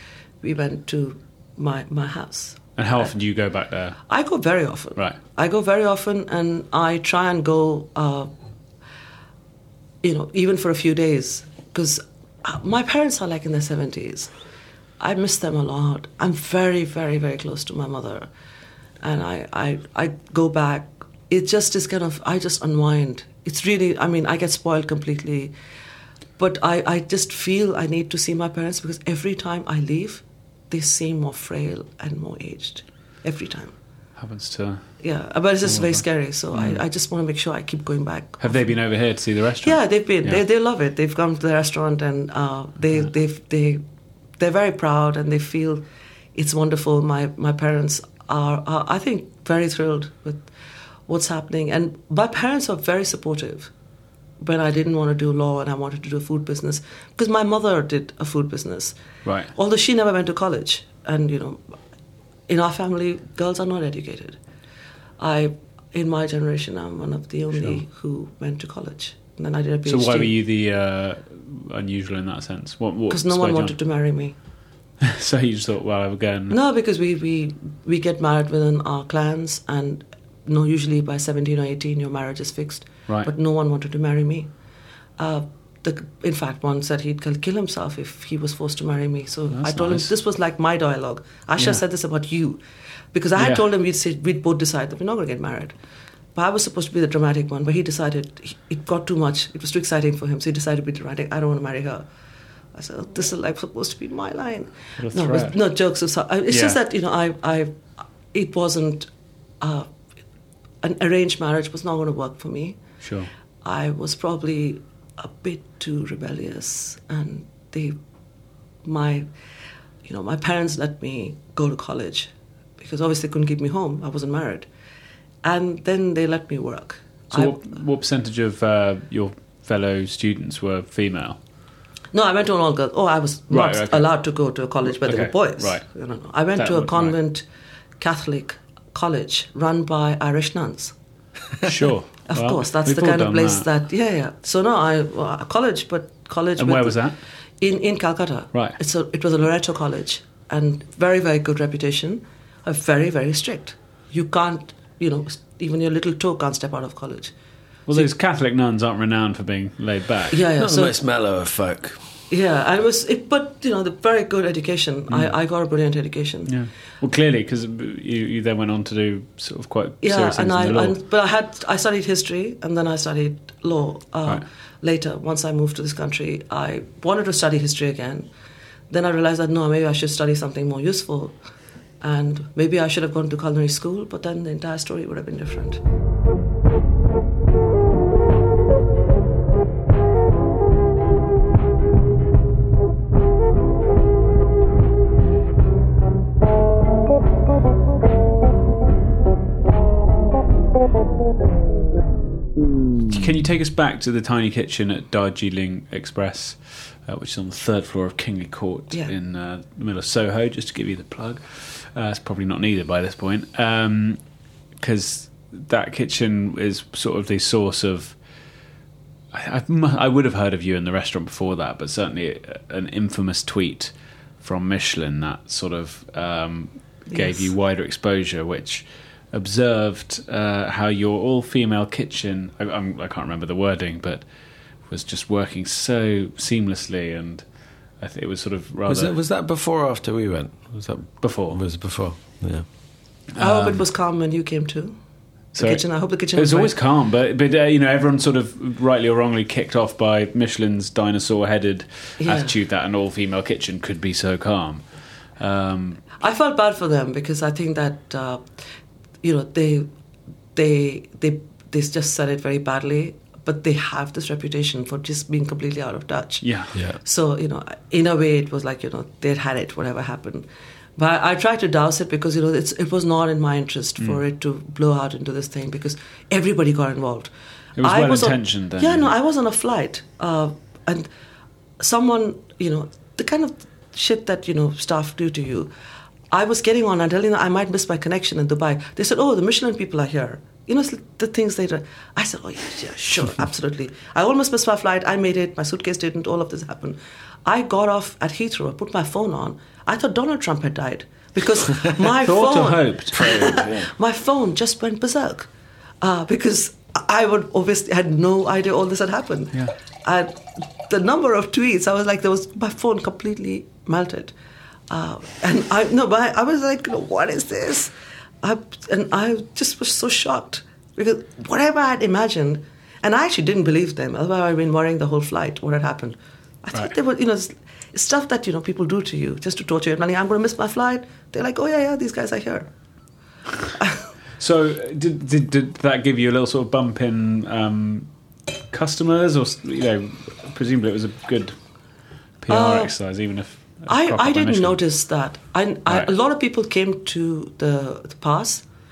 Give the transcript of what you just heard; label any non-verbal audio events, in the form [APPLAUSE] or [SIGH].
we went to my my house. And how often do you go back there? I go very often. Right. I go very often, and I try and go, uh, you know, even for a few days, because my parents are like in their seventies. I miss them a lot. I'm very, very, very close to my mother, and I, I, I go back. It just is kind of I just unwind. It's really, I mean, I get spoiled completely, but I, I just feel I need to see my parents because every time I leave, they seem more frail and more aged. Every time Happens to yeah but it's just very scary so I, I just want to make sure i keep going back have they been over here to see the restaurant? yeah they've been Yeah. They, they love it they've come to the restaurant and uh, they they they they're very proud and they feel it's wonderful my my parents are, are i think very thrilled with what's happening and my parents are very supportive when i didn't want to do law and i wanted to do food business because my mother did a food business Right. although she never went to college and you know in our family girls are not educated i in my generation i'm one of the only who went to college and then i did a phd So why were you the uh, unusual in that sense? What? because no one wanted to marry me to. [LAUGHS] So you just thought, well, again, no because we we we get married within our clans and no usually by 17 or 18 your marriage is fixed Right. but no one wanted to marry me uh, the, in fact, one said he'd kill kill himself if he was forced to marry me. So That's I told nice. him this was like my dialogue. I should have Yeah. said this about you, because I had Yeah. told him we'd, say, we'd both decide that we're not going to get married. But I was supposed to be the dramatic one, but he decided he, it got too much. It was too exciting for him, so he decided to be dramatic. I don't want to marry her. I said, oh, this is like supposed to be my line. What a No, it was- threat. no jokes aside. I- It's just Yeah. that you know, I, I, it wasn't. Uh, an arranged marriage was not going to work for me. sure. I was probably a bit too rebellious, and they, my, you know, my parents let me go to college because obviously they couldn't keep me home. I wasn't married, and then they let me work. So I- what, what percentage of uh, your fellow students were female? No, I went to an all girls. Oh, I was not Right, okay. allowed to go to a college where there were Okay, boys. right. No, no, no. I went That to a would- right. convent Catholic college run by Irish nuns. Sure. [LAUGHS] Of Well, course, that's we've the all kind of done place that. that. yeah, yeah. So no, I well, college, but college. And with- where was that? In in Calcutta. Right. It's a, it was a Loreto college, and very very good reputation, uh, very very strict. You can't, you know, even your little toe can't step out of college. Well, those Catholic nuns aren't renowned for being laid back. Yeah, yeah. Not so the most mellow of folk. yeah, I was, it, but you know, the very good education. I, I got a brilliant education. Mm. Yeah. Well, clearly, because you, you then went on to do sort of quite yeah, serious things and I in the law. and, but I had I studied history and then I studied law. Uh, Right. Later, once I moved to this country, I wanted to study history again. Then I realized that no, maybe I should study something more useful, and maybe I should have gone to culinary school. But then the entire story would have been different. Mm. Can you take us back to the tiny kitchen at Darjeeling Express, uh, which is on the third floor of Kingly Court Yeah. in uh, the middle of Soho, just to give you the plug? Uh, it's probably not needed by this point, because that kitchen is sort of the source of. I, I mu- I would have heard of you in the restaurant before that, but certainly an infamous tweet from Michelin that sort of um, gave Yes. you wider exposure, which observed uh, how your all female kitchen I, I'm, I can't remember the wording, but was just working so seamlessly and. I think it was sort of rather Was that, was that before or after we went? Was that before. was it before? Yeah. I hope Um, it was calm when you came too. The Sorry? kitchen. I hope the kitchen. It was very- always calm, but but uh, you know everyone sort of rightly or wrongly kicked off by Michelin's dinosaur-headed Yeah. attitude that an all-female kitchen could be so calm. Um, I felt bad for them because I think that uh, you know they they they they just said it very badly, but they have this reputation for just being completely out of touch. yeah, Yeah. So you know, in a way, it was like you know they'd had it. Whatever happened, But I tried to douse it because you know it's, it was not in my interest Mm. for it to blow out into this thing because everybody got involved. It was I well on- intentioned then, Yeah, no, yeah. I was on a flight, uh, and someone, you know, the kind of shit that you know staff do to you. I was getting on. I'm telling them I might miss my connection in Dubai. They said, "Oh, the Michelin people are here." You know it's the things they do. I said, "Oh yeah, yeah [LAUGHS] sure, absolutely." I almost missed my flight. I made it. My suitcase didn't. All of this happened. I got off at Heathrow. I put my phone on. I thought Donald Trump had died [LAUGHS] because my Thought phone or hoped? [LAUGHS] my phone just went berserk uh, because I would obviously had no idea all this had happened. Yeah. And the number of tweets, I was like, there was my phone completely melted, uh, and I no, but I, I was like, you know, what is this? I, and I just was so shocked because whatever I'd imagined, and I actually didn't believe them. Otherwise, I'd been worrying the whole flight what had happened. I thought Right. they were, you know, s- stuff that you know people do to you just to torture you. And I'm going to miss my flight. They're like, oh yeah, yeah, these guys are here. So did, did did that give you a little sort of bump in um, customers, or you know, presumably it was a good PR Uh, exercise, even if a I, cock-up I didn't initially. notice that. I, I, Right. a lot of people came to the, the pass